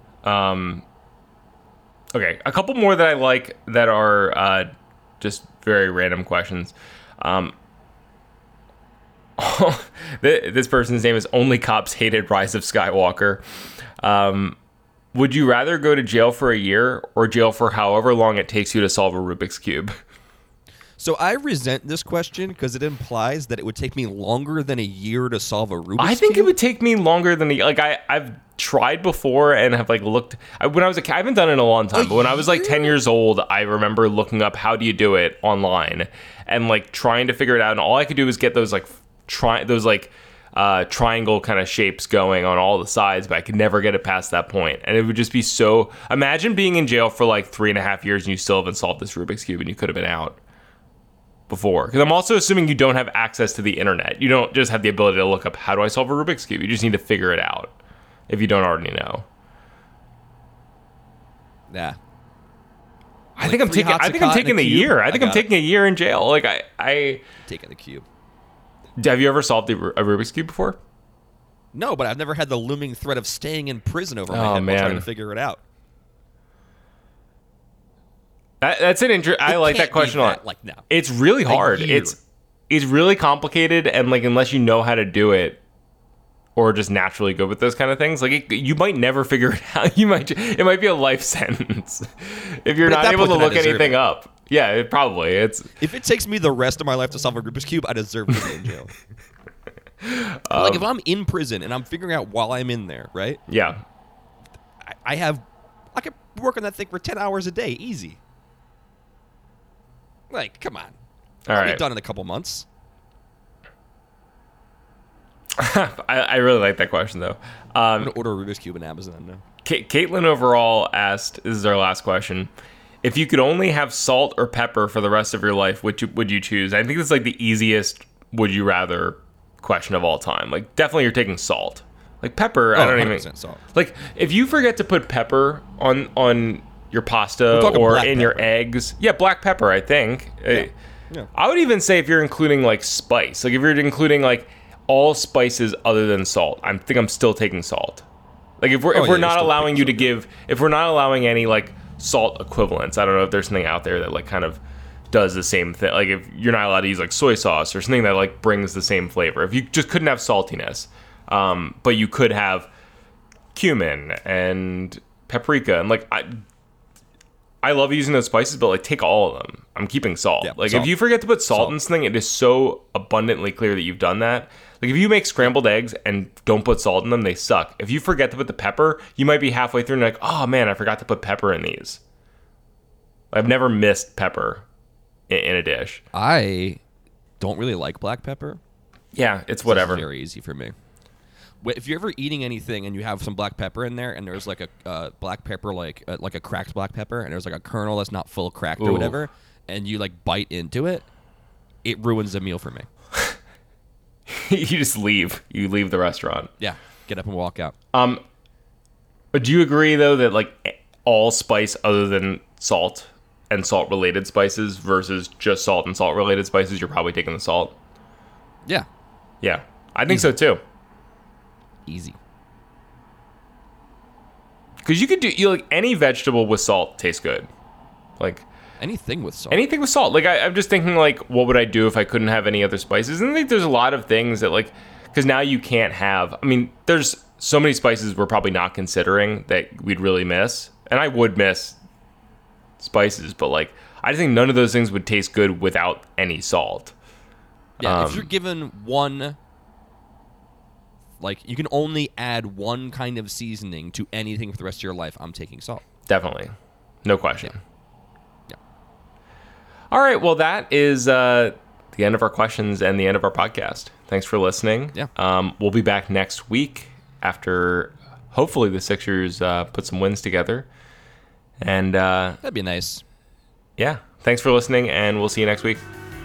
Um, okay, a couple more that I like that are uh, just very random questions. Um, this person's name is Only Cops Hated Rise of Skywalker. Um, would you rather go to jail for a year or jail for however long it takes you to solve a Rubik's Cube? So I resent this question because it implies that it would take me longer than a year to solve a Rubik's Cube. I think cube. it would take me longer than the like I I've tried before and have like looked I, when I was a kid I haven't done it in a long time but when I was like 10 years old I remember looking up how do you do it online and like trying to figure it out and all I could do was get those like try those like uh, triangle kind of shapes going on all the sides but I could never get it past that point. and it would just be so imagine being in jail for like three and a half years and you still haven't solved this Rubik's cube and you could have been out before because I'm also assuming you don't have access to the internet. You don't just have the ability to look up how do I solve a Rubik's cube. You just need to figure it out if you don't already know. yeah. I think I'm taking. I think I'm in a year. I I think I'm it. taking a year in jail. Like I, I Taking the cube. Have you ever solved a, Rubik's cube before? No, but I've never had the looming threat of staying in prison over my Oh, head while man. trying to figure it out. That, that's an interest. I like that question a lot. like, no. It's really hard. It's it's really complicated, and like unless you know how to do it, or just naturally good with those kind of things, like it, you might never figure it out. You might it might be a life sentence if you're But not able to look anything it. up. Yeah, it probably it's If it takes me the rest of my life to solve a Rubik's cube, I deserve to be in jail. Um, like if I'm in prison and I'm figuring out while I'm in there, right? yeah. I, I have, I could work on that thing for ten hours a day, easy. Like, come on, All I'll right. be done in a couple months. I, I really like that question though. I'm Um, gonna order a Rubik's cube on Amazon now. Caitlin overall asked, "This is our last question. If you could only have salt or pepper for the rest of your life, which would you choose?" I think it's like the easiest "Would you rather" question of all time. Like, definitely you're taking salt. Like pepper, I Oh, don't even 100% salt. like if you forget to put pepper on on your pasta or in your eggs. Yeah, black pepper. I think. Uh, Yeah. I would even say if you're including like spice, like if you're including like all spices other than salt, I think I'm still taking salt. Like if we're Oh, if we're yeah, you're not allowing you to give, if we're not allowing any like salt equivalents, I don't know if there's something out there that like kind of does the same thing. Like if you're not allowed to use like soy sauce or something that like brings the same flavor. If you just couldn't have saltiness, um, but you could have cumin and paprika and like I I love using those spices, but like take all of them. I'm keeping salt. Yeah, like salt. if you forget to put salt, Salt. in something, it is so abundantly clear that you've done that. Like if you make scrambled eggs and don't put salt in them, they suck. If you forget to put the pepper, you might be halfway through and you're like, oh man, I forgot to put pepper in these. I've never missed pepper in, in a dish. I don't really like black pepper. Yeah, it's It's whatever. very easy for me. If you're ever eating anything and you have some black pepper in there, and there's like a uh, black pepper, like uh, like a cracked black pepper, and there's like a kernel that's not full cracked or whatever, and you like bite into it, it ruins the meal for me. you just leave. You leave the restaurant. Yeah, get up and walk out. Um, but do you agree though that like all spice other than salt and salt related spices versus just salt and salt related spices, you're probably taking the salt? Yeah, Yeah, I think so too. easy. Because you could do you like any vegetable with salt tastes good. Like Anything with salt. anything with salt. Like I, I'm just thinking like, what would I do if I couldn't have any other spices? And I think there's a lot of things that like, because now you can't have. I mean, there's so many spices we're probably not considering that we'd really miss, and I would miss spices, but like, I think none of those things would taste good without any salt. Yeah, if Um, you're given one, like you can only add one kind of seasoning to anything for the rest of your life, I'm taking salt. Definitely, no question. Yeah. All right, well, that is uh, the end of our questions and the end of our podcast. Thanks for listening. Yeah. Um, we'll be back next week after hopefully the Sixers uh, put some wins together. And uh, That'd be nice. yeah, thanks for listening, and we'll see you next week.